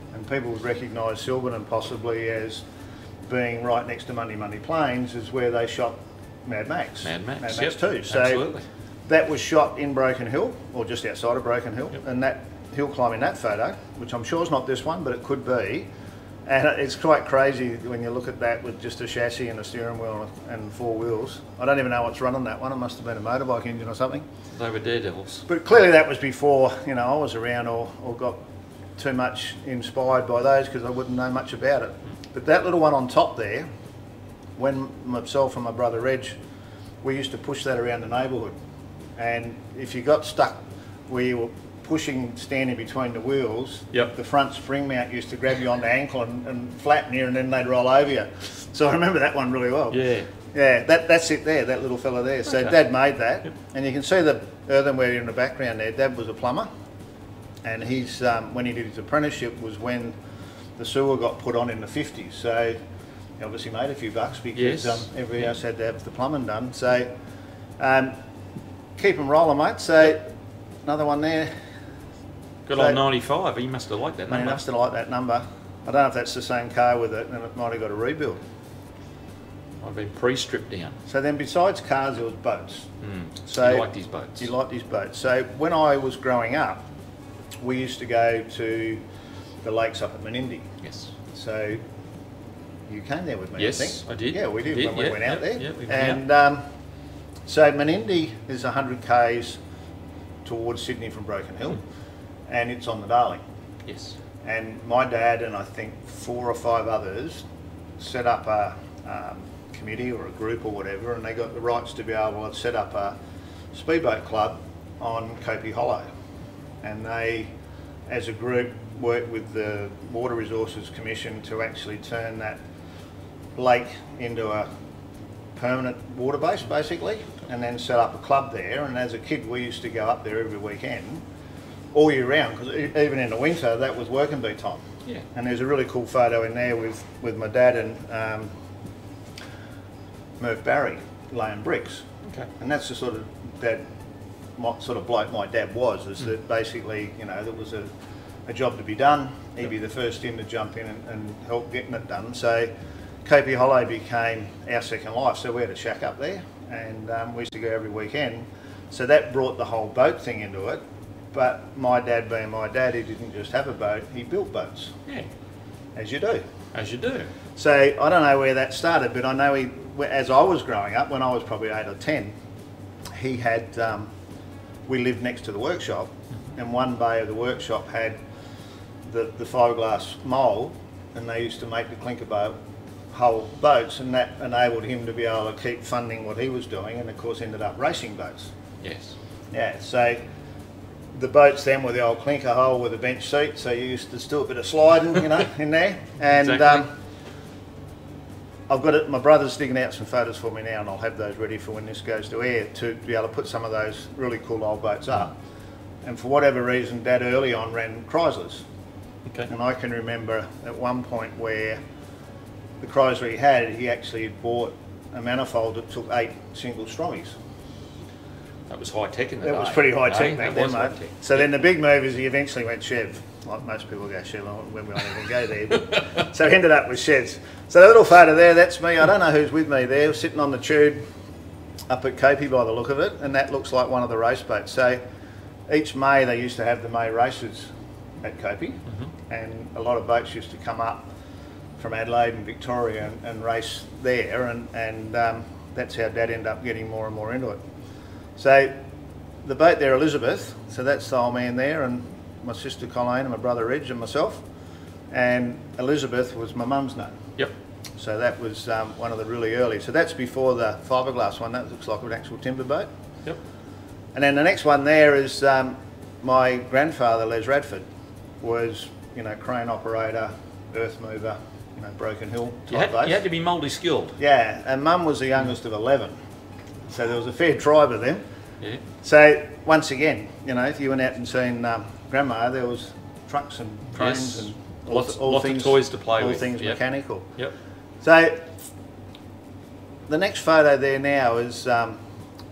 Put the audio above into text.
and people would recognise Silverton possibly as being right next to Mundi Mundi Plains is where they shot Mad Max. Mad Max. Mad yep. Max 2. So Absolutely. that was shot in Broken Hill, or just outside of Broken Hill, Yep. and that hill climb in that photo, which I'm sure is not this one, but it could be. And it's quite crazy when you look at that with just a chassis and a steering wheel and four wheels. I don't even know what's running that one. It must have been a motorbike engine or something. They were daredevils. But clearly that was before, you know, I was around or, or got too much inspired by those because I wouldn't know much about it. But that little one on top there, when myself and my brother Reg, we used to push that around the neighbourhood. And if you got stuck where you were pushing, standing between the wheels, Yep. the front spring mount used to grab you on the ankle and, and flatten you and then they'd roll over you. So I remember that one really well. Yeah. Yeah, that, that's it there, that little fella there. So Okay. Dad made that, Yep. and you can see the earthenware in the background there. Dad was a plumber, and he's um, when he did his apprenticeship was when the sewer got put on in the 50s. So he obviously made a few bucks because Yes. um, every house had to have the plumbing done. So um, keep them rolling, mate. So another one there. Good So- old 95. He must have liked that number. enough to like that number. I don't know if that's the same car with it, and it might have got a rebuild. I've been pre-stripped down. So then, besides cars, there was boats. Mm. So he liked his boats. He liked his boats. So when I was growing up, we used to go to the lakes up at Menindee. yes. So you came there with me, Yes, I think. I did. Yeah, we did, did, when we yeah, went out there. yeah, we went and um, so Menindee is 100 k's towards Sydney from Broken Hill, Hmm. And it's on the Darling. Yes. And my dad and I think four or five others set up a um, committee or a group or whatever, and they got the rights to be able to set up a speedboat club on Copi Hollow. And they, as a group, worked with the Water Resources Commission to actually turn that lake into a permanent water base, basically, and then set up a club there. And as a kid, we used to go up there every weekend, all year round, because even in the winter, that was working bee time. Yeah. And there's a really cool photo in there with, with my dad and um, Murph Barry laying bricks. Okay. And that's the sort of that what sort of bloke my dad was, is that basically, you know, there was a, a job to be done. He'd be the first in to jump in and, and help getting it done. So Copi Hollow became our second life. So we had a shack up there and um, we used to go every weekend. So that brought the whole boat thing into it. But my dad being my dad, he didn't just have a boat, he built boats, Yeah. as you do. As you do. So I don't know where that started, but I know he, as I was growing up, when I was probably eight or ten, he had, um, we lived next to the workshop, and one bay of the workshop had the, the fiberglass mould, and they used to make the clinker boat hull boats, and that enabled him to be able to keep funding what he was doing, and of course ended up racing boats. Yes. Yeah, so the boats then were the old clinker hull with a bench seat, so you used to do a bit of sliding, you know, in there. And Exactly. um, I've got it. My brother's digging out some photos for me now, and I'll have those ready for when this goes to air to be able to put some of those really cool old boats up. And for whatever reason, Dad early on ran Chryslers, Okay. and I can remember at one point where the Chrysler he had, he actually had bought a manifold that took eight single Strommies. That was high tech in the That day. was pretty high tech back then, mate. So then the big move is he eventually went Chev. Like most people go Chev, when we won't even go there. But, so he ended up with Chevs. So the little photo there, that's me. I don't know who's with me there, sitting on the tube up at Copi by the look of it, and that looks like one of the race boats. So each May they used to have the May races at Copi, and a lot of boats used to come up from Adelaide and Victoria and, and race there, and, and um, that's how Dad ended up getting more and more into it. So the boat there, Elizabeth, so that's the old man there, and my sister Colleen and my brother Reg and myself, and Elizabeth was my mum's name. Yep. So that was um, one of the really early. So that's before the fiberglass one. That looks like an actual timber boat. Yep. And then the next one there is um, my grandfather, Les Radford, was you know crane operator, earth mover, you know Broken Hill You type had, boats. you had to be multi-skilled. Yeah, and Mum was the youngest of eleven, so there was a fair tribe of them. Yeah. So once again, you know, if you went out and seen um, Grandma, there was trucks and trains Yes. and Lots- lots of toys to play all with, things yep. mechanical. Yep. So the next photo there now is um,